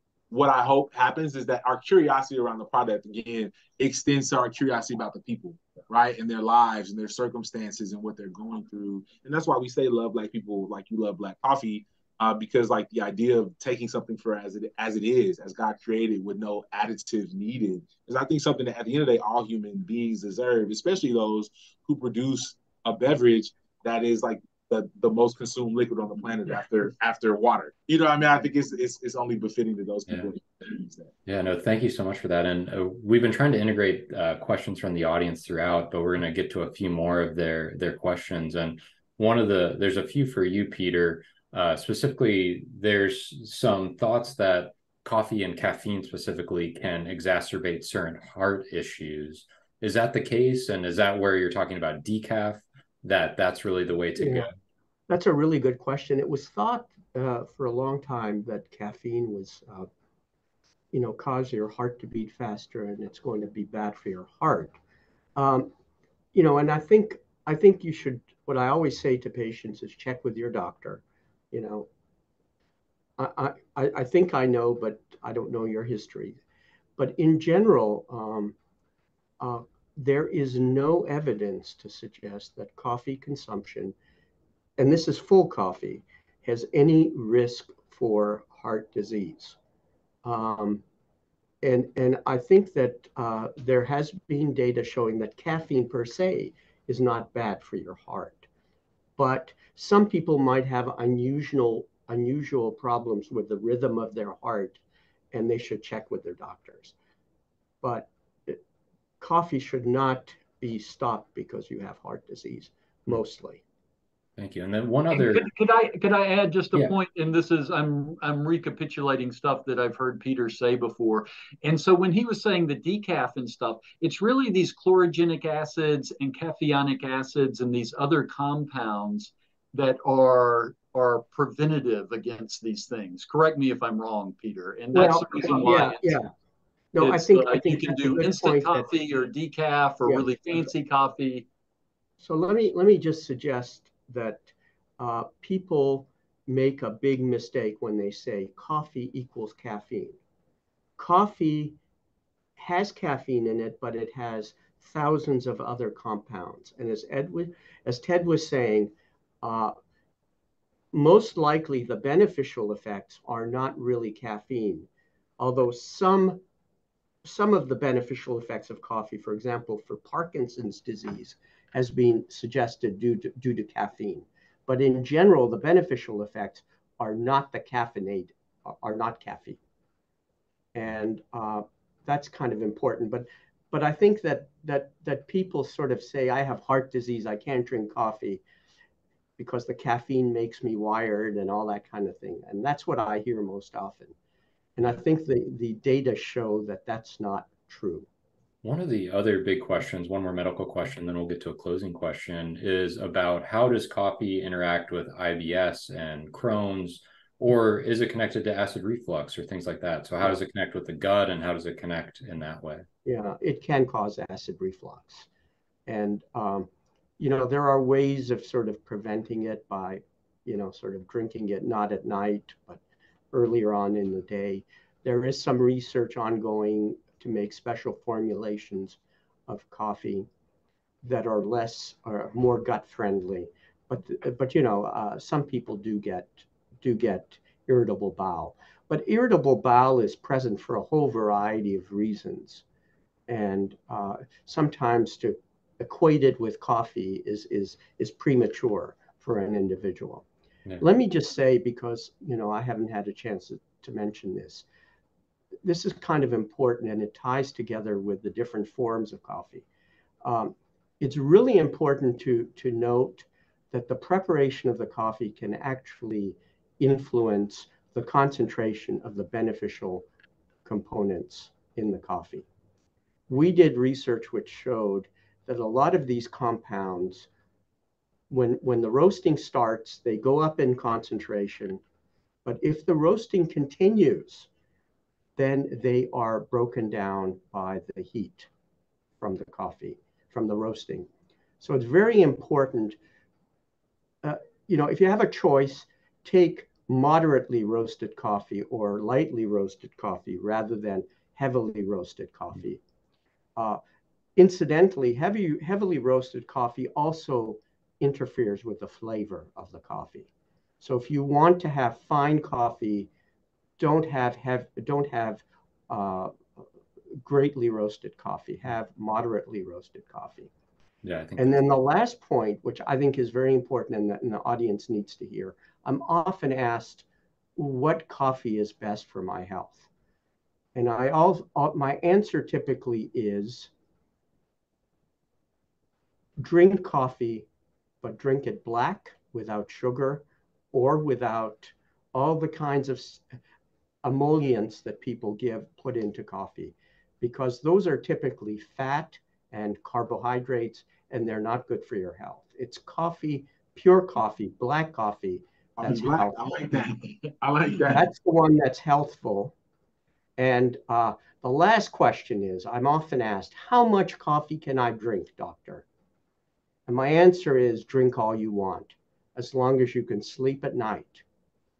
what I hope happens is that our curiosity around the product again extends to our curiosity about the people, right, and their lives and their circumstances and what they're going through. And that's why we say love black people like you love black coffee, uh, because like the idea of taking something for as it as it is, as God created, with no additives needed, is I think something that at the end of the day all human beings deserve, especially those who produce a beverage that is like the, the most consumed liquid on the planet after after water. You know, I mean, I think it's it's, it's only befitting to those people. Yeah. yeah, no, thank you so much for that. And uh, we've been trying to integrate uh, questions from the audience throughout, but we're going to get to a few more of their their questions. And one of the there's a few for you, Peter. Uh, specifically, there's some thoughts that coffee and caffeine specifically can exacerbate certain heart issues. Is that the case? And is that where you're talking about decaf? that that's really the way to yeah. go? That's a really good question. It was thought uh, for a long time that caffeine was, uh, you know, cause your heart to beat faster and it's going to be bad for your heart. Um, you know, and I think I think you should. What I always say to patients is check with your doctor. You know, I I, I think I know, but I don't know your history. But in general, um, uh, there is no evidence to suggest that coffee consumption, and this is full coffee, has any risk for heart disease. Um, and, and I think that uh, there has been data showing that caffeine per se is not bad for your heart. But some people might have unusual, unusual problems with the rhythm of their heart, and they should check with their doctors. But coffee should not be stopped because you have heart disease, mostly. Thank you. And then one other could, could, I could I add just a yeah. point? And this is I'm I'm recapitulating stuff that I've heard Peter say before. And so when he was saying the decaf and stuff, it's really these chlorogenic acids and cationic acids and these other compounds that are are preventative against these things. Correct me if I'm wrong, Peter. And that's well, the reason why. Yeah, yeah. No, I think uh, I think you can do instant coffee that, or decaf or yeah. really fancy coffee. So let me let me just suggest that uh, people make a big mistake when they say coffee equals caffeine. Coffee has caffeine in it, but it has thousands of other compounds. And as Ed as Ted was saying, uh, most likely the beneficial effects are not really caffeine, although some some of the beneficial effects of coffee, for example, for Parkinson's disease, has been suggested due to, due to caffeine. But in general, the beneficial effects are not the caffeinate, are not caffeine. And uh, that's kind of important. But but I think that that that people sort of say, I have heart disease, I can't drink coffee because the caffeine makes me wired and all that kind of thing. And that's what I hear most often. And I think the, the data show that that's not true. One of the other big questions, one more medical question, then we'll get to a closing question, is about how does coffee interact with IBS and Crohn's, or is it connected to acid reflux or things like that? So how does it connect with the gut and how does it connect in that way? Yeah, it can cause acid reflux. And, um, you know, there are ways of sort of preventing it by, you know, sort of drinking it not at night, but earlier on in the day. There is some research ongoing to make special formulations of coffee that are less or more gut friendly. But but you know, uh, some people do get do get irritable bowel. But irritable bowel is present for a whole variety of reasons, and uh, sometimes to equate it with coffee is is is premature for an individual. Yeah. Let me just say, because you know I haven't had a chance to, to mention this, this is kind of important and it ties together with the different forms of coffee. Um, it's really important to, to note that the preparation of the coffee can actually influence the concentration of the beneficial components in the coffee. We did research which showed that a lot of these compounds when when the roasting starts, they go up in concentration. But if the roasting continues, then they are broken down by the heat from the coffee, from the roasting. So it's very important. Uh, you know, if you have a choice, take moderately roasted coffee or lightly roasted coffee rather than heavily roasted coffee. Uh, incidentally, heavy, heavily roasted coffee also interferes with the flavor of the coffee. So if you want to have fine coffee, don't have have don't have uh, greatly roasted coffee. Have moderately roasted coffee. Yeah, I think. And then the last point, which I think is very important and, and the audience needs to hear, I'm often asked, "What coffee is best for my health?" And I all my answer typically is drink coffee but drink it black without sugar or without all the kinds of emollients that people give put into coffee because those are typically fat and carbohydrates and they're not good for your health. It's coffee, pure coffee, black coffee. That's black. I like that. I like that. That's the one that's healthful. And uh, the last question is I'm often asked, how much coffee can I drink, doctor? And my answer is drink all you want, as long as you can sleep at night.